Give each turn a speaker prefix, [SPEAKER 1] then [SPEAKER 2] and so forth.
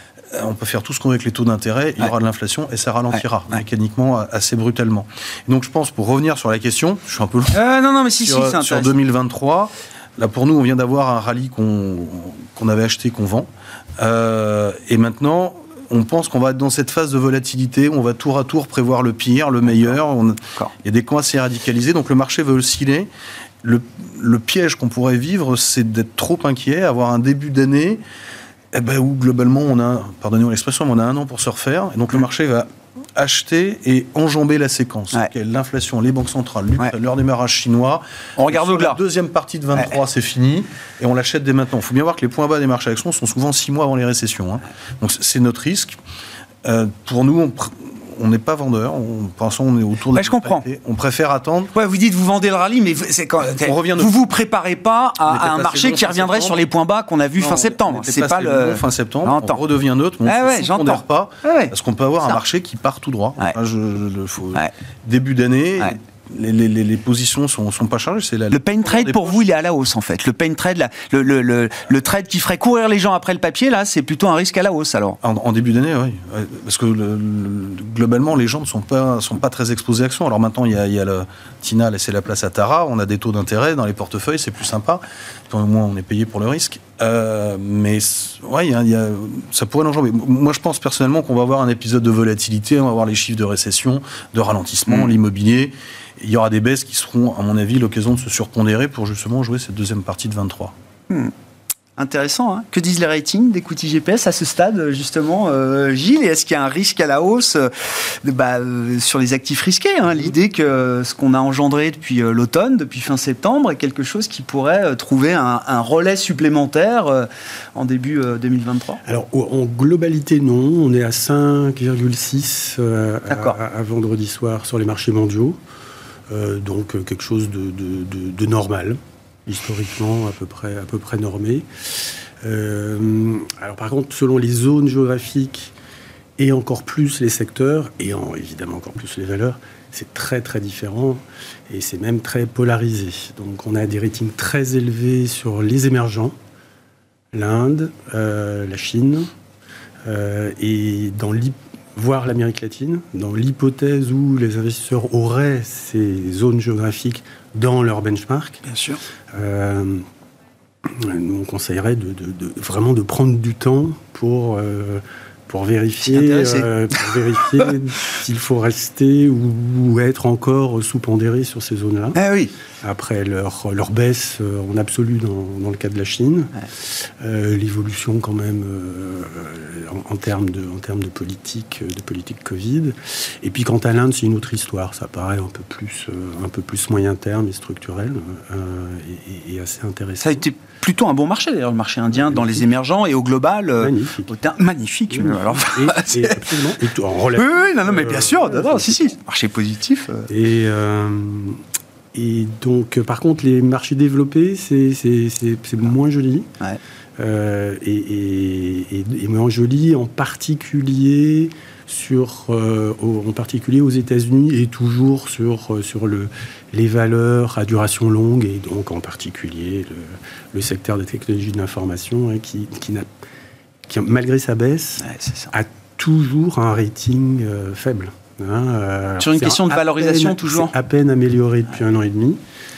[SPEAKER 1] euh, on peut faire tout ce qu'on veut avec les taux d'intérêt, il y aura de l'inflation et ça ralentira mécaniquement assez brutalement. donc je pense, pour revenir sur la question, je suis un peu
[SPEAKER 2] long. non, non, mais si,
[SPEAKER 1] sur,
[SPEAKER 2] si,
[SPEAKER 1] sur 2023, là pour nous, on vient d'avoir un rallye qu'on avait acheté, qu'on vend. et maintenant, on pense qu'on va être dans cette phase de volatilité où on va tour à tour prévoir le pire, le meilleur. il y a des coins assez radicalisés, donc le marché veut osciller. Le, le piège qu'on pourrait vivre, c'est d'être trop inquiet, avoir un début d'année eh ben, où globalement on a, pardonnez-moi l'expression, on a un an pour se refaire, et donc le marché va acheter et enjamber la séquence. L'inflation, les banques centrales, leur démarrage chinois.
[SPEAKER 2] On regarde au-delà.
[SPEAKER 1] La deuxième partie de 23, c'est fini et on l'achète dès maintenant. Il faut bien voir que les points bas des marchés actions sont souvent six mois avant les récessions. Hein. Donc c'est notre risque. Euh, pour nous, on, on n'est pas vendeur. On, pensons on est autour de.
[SPEAKER 2] je comprends.
[SPEAKER 1] On préfère attendre.
[SPEAKER 2] Ouais, vous dites vous vendez le rallye, mais c'est quand on revient vous vous préparez pas à, un marché qui reviendrait sur les points bas qu'on a vu fin septembre.
[SPEAKER 1] C'est pas le
[SPEAKER 2] fin
[SPEAKER 1] septembre. On redevient neutre. On ah ne pas parce qu'on peut avoir un marché qui part tout droit. je, faut, début d'année les, les, les, positions sont, sont pas chargées.
[SPEAKER 2] C'est le pain trade pour vous, il est à la hausse en fait. Le pain trade, le, le, le, le, trade qui ferait courir les gens après le papier, là, c'est plutôt un risque à la hausse alors.
[SPEAKER 1] En, début d'année, oui, parce que globalement, les gens ne sont pas sont pas très exposés à l'action. Alors maintenant, il y a, il y a le Tina laissé la place à Tara. On a des taux d'intérêt dans les portefeuilles, c'est plus sympa. Au moins, on est payé pour le risque. Euh, mais ouais, y a, ça pourrait l'enjamber. Moi, je pense personnellement qu'on va avoir un épisode de volatilité. On va avoir les chiffres de récession, de ralentissement, mmh. l'immobilier il y aura des baisses qui seront, à mon avis, l'occasion de se surpondérer pour justement jouer cette deuxième partie de 23. Hmm.
[SPEAKER 2] Intéressant. Hein. que disent les ratings d'écoute GPS à ce stade, justement, euh, Gilles? Est-ce qu'il y a un risque à la hausse euh, bah, euh, sur les actifs risqués hein? L'idée que ce qu'on a engendré depuis l'automne, depuis fin septembre, est quelque chose qui pourrait trouver un, relais supplémentaire en début 2023
[SPEAKER 3] Alors, en globalité, non. On est à 5,6 à, vendredi soir sur les marchés mondiaux. donc, quelque chose de normal historiquement à peu près, à peu près normé. Euh, alors par contre, selon les zones géographiques et encore plus les secteurs, et évidemment encore plus les valeurs, c'est très très différent et c'est même très polarisé. Donc on a des ratings très élevés sur les émergents, l'Inde, euh, la Chine, euh, et dans voire l'Amérique latine, dans l'hypothèse où les investisseurs auraient ces zones géographiques dans leur benchmark.
[SPEAKER 2] Bien sûr.
[SPEAKER 3] Euh, nous, on conseillerait de, vraiment de prendre du temps pour, euh, pour vérifier, euh, vérifier s'il faut rester ou, être encore sous-pondéré sur ces zones-là.
[SPEAKER 2] Ah oui
[SPEAKER 3] après leur, leur baisse euh, en absolu dans, dans, le cas de la Chine, euh, l'évolution quand même euh, en, termes de, en termes de politique, de politique Covid. Et puis quant à l'Inde, c'est une autre histoire. Ça paraît un peu plus, un peu plus moyen terme et structurel et, assez intéressant.
[SPEAKER 2] Ça a été plutôt un bon marché d'ailleurs, le marché indien dans les émergents et au global.
[SPEAKER 3] Magnifique.
[SPEAKER 2] magnifique.
[SPEAKER 3] Alors, et, absolument. Et en
[SPEAKER 2] oui, oui, non, non, mais bien sûr, si, si, marché positif.
[SPEAKER 3] Et, et donc, euh, par contre, les marchés développés, c'est moins joli. Euh, et, moins joli en particulier sur, euh, en particulier aux États-Unis et toujours sur, sur le, les valeurs à duration longue et donc en particulier le, secteur des technologies de l'information hein, qui, qui, malgré sa baisse, a toujours un rating faible.
[SPEAKER 2] Hein, euh, Sur une question de valorisation, toujours
[SPEAKER 3] À peine amélioré depuis un an et demi.